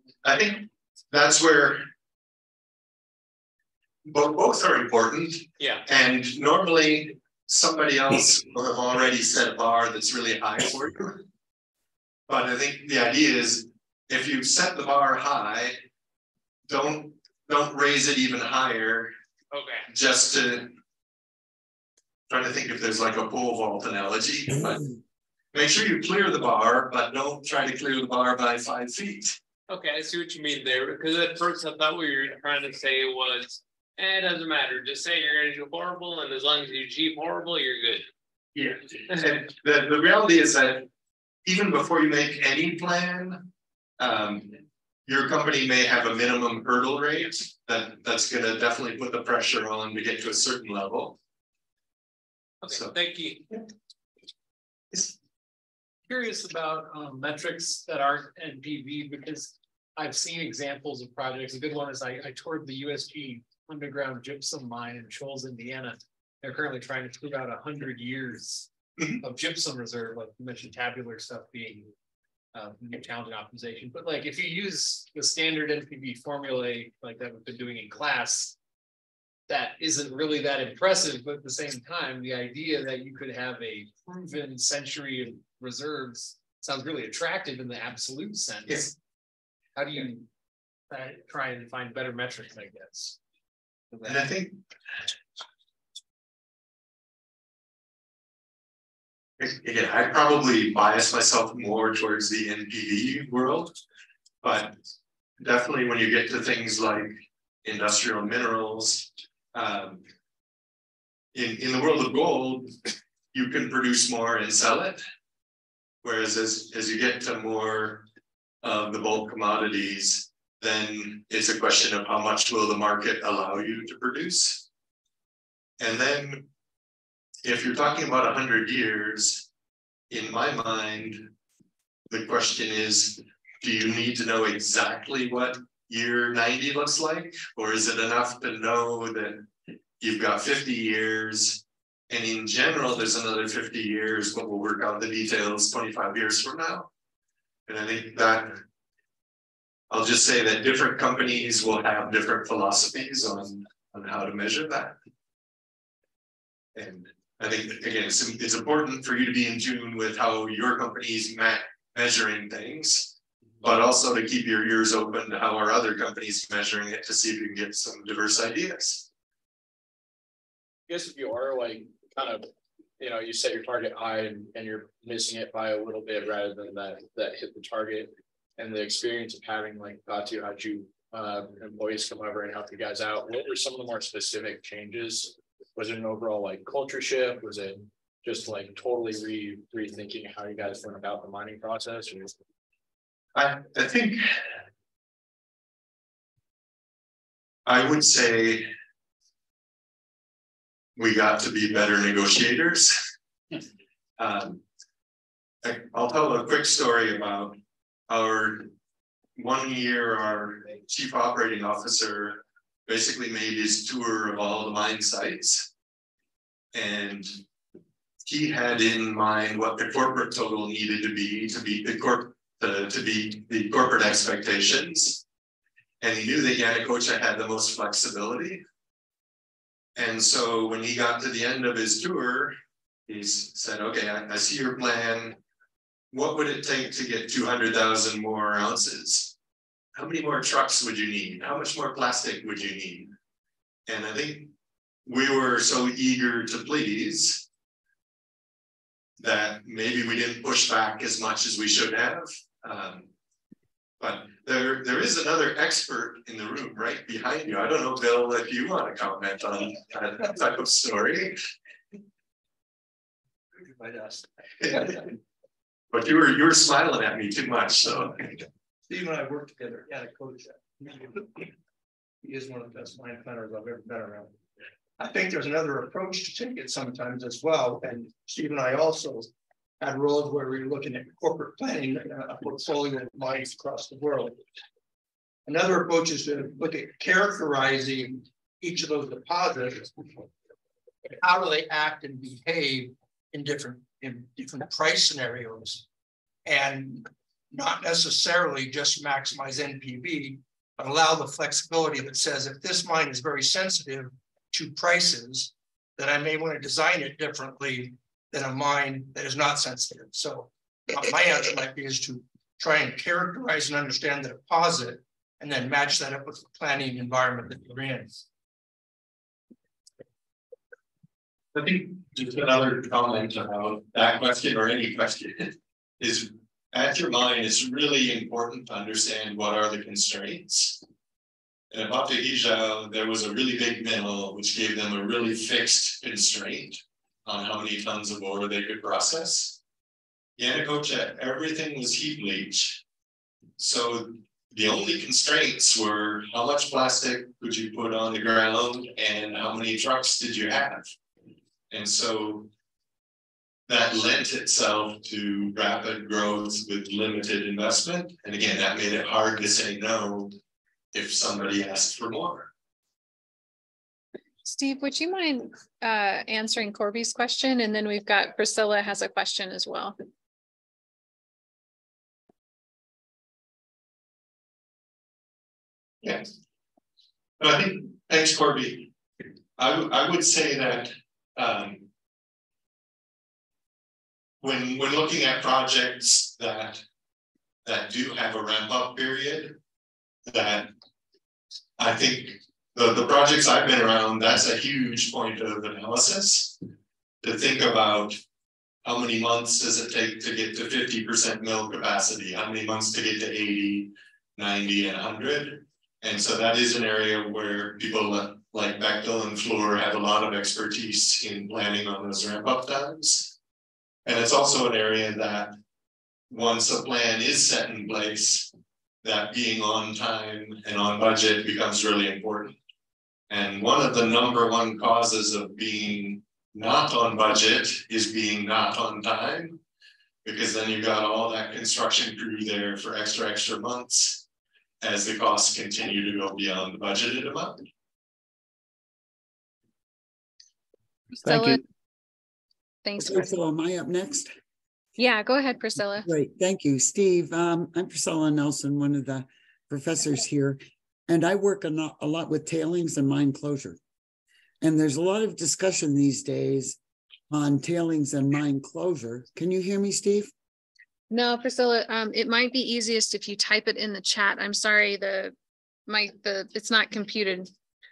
I think that's where both, both are important. Yeah. And normally somebody else will have already set a bar that's really high for you. But I think the idea is if you set the bar high, don't don't raise it even higher. Okay. Just to trying to think if there's like a pole vault analogy, but make sure you clear the bar, but don't try to clear the bar by five feet. Okay, I see what you mean there. Because at first I thought what you were trying to say was Eh, it doesn't matter. Just say you're going to do horrible, and as long as you achieve horrible, you're good. Yeah. And the, the reality is that even before you make any plan, um, your company may have a minimum hurdle rate that that's gonna definitely put the pressure on to get to a certain level. Okay, So- thank you. curious about um metrics that aren't NPV because I've seen examples of projects. A good one is I I toured the USG underground gypsum mine in Shoals, Indiana. They're currently trying to prove out a hundred years of gypsum reserve, like you mentioned tabular stuff being uh, new challenge and optimization, but like if you use the standard NPV formulae like that we've been doing in class, that isn't really that impressive, but at the same time, the idea that you could have a proven century of reserves sounds really attractive in the absolute sense. Yes. How do you uh, try and find better metrics, I guess? And I think. Again, I probably bias myself more towards the NPV world. But definitely when you get to things like industrial minerals. Um. In, in the world of gold, you can produce more and sell it. Whereas as, as you get to more of the bulk commodities, then it's a question of how much will the market allow you to produce? And then if you're talking about a hundred years, in my mind, the question is, do you need to know exactly what year ninety looks like? Or is it enough to know that you've got fifty years? And in general, there's another fifty years, but we'll work out the details twenty-five years from now. And I think that I'll just say that different companies will have different philosophies on, on how to measure that. And I think, again, it's, it's important for you to be in tune with how your company's ma- measuring things. But also to keep your ears open to how our other companies are measuring it to see if you can get some diverse ideas. I guess if you are like kind of, you know, you set your target high and, and you're missing it by a little bit rather than that, that hit the target. And the experience of having like Batu Hijau uh employees come over and help you guys out, what were some of the more specific changes? Was it an overall like culture shift? Was it just like totally re rethinking how you guys went about the mining process or? I, I think. I would say. We got to be better negotiators. Um. I, I'll tell a quick story about our. One year, our chief operating officer basically made his tour of all the mine sites. And he had in mind what the corporate total needed to be to beat the corp, to, to the corporate expectations. And he knew that Yanacocha had the most flexibility. And so when he got to the end of his tour, he said, okay, I, I see your plan. What would it take to get two hundred thousand more ounces? How many more trucks would you need? How much more plastic would you need? And I think we were so eager to please that maybe we didn't push back as much as we should have. Um, but there, there is another expert in the room right behind you. I don't know, Bill, if you want to comment on that type of story. But you were, you were smiling at me too much, so. Steve and I worked together at a coach. He is one of the best mind planners I've ever been around. I think there's another approach to take it sometimes as well, and Steve and I also. Had roles where we were looking at corporate planning, uh, a portfolio of mines across the world. Another approach is to look at characterizing each of those deposits. How do they act and behave in different, in different price scenarios? And not necessarily just maximize NPV, but allow the flexibility that says if this mine is very sensitive to prices, that I may want to design it differently than a mine that is not sensitive. So uh, my answer might be is to try and characterize and understand the deposit and then match that up with the planning environment that you're in. I think just another comment about that question or any question is at your mine, it's really important to understand what are the constraints. And at there was a really big mill, which gave them a really fixed constraint on how many tons of ore they could process. Yanacocha, everything was heap leach. So the only constraints were how much plastic could you put on the ground and how many trucks did you have? And so that lent itself to rapid growth with limited investment. And again, that made it hard to say no if somebody asked for more. Steve, would you mind uh, answering Corby's question? And then we've got Priscilla has a question as well. Yes. I think, thanks, Corby. I, I would say that um, when when looking at projects that that do have a ramp up period, that I think the, the projects I've been around, that's a huge point of analysis to think about how many months does it take to get to 50% mill capacity? How many months to get to 80, 90, and 100? And so that is an area where people like Bechtel and Fluor have a lot of expertise in planning on those ramp up times. And it's also an area that once a plan is set in place, that being on time and on budget becomes really important. And one of the number one causes of being not on budget is being not on time, because then you've got all that construction crew there for extra, extra months as the costs continue to go beyond the budgeted amount. Thank you. Thanks. Priscilla, am I up next? Yeah, go ahead, Priscilla. Great, thank you, Steve. Um, I'm Priscilla Nelson, one of the professors here, and I work a lot, a lot with tailings and mine closure. And there's a lot of discussion these days on tailings and mine closure. Can you hear me, Steve? No, Priscilla, um, it might be easiest if you type it in the chat. I'm sorry, the my the it's not computed.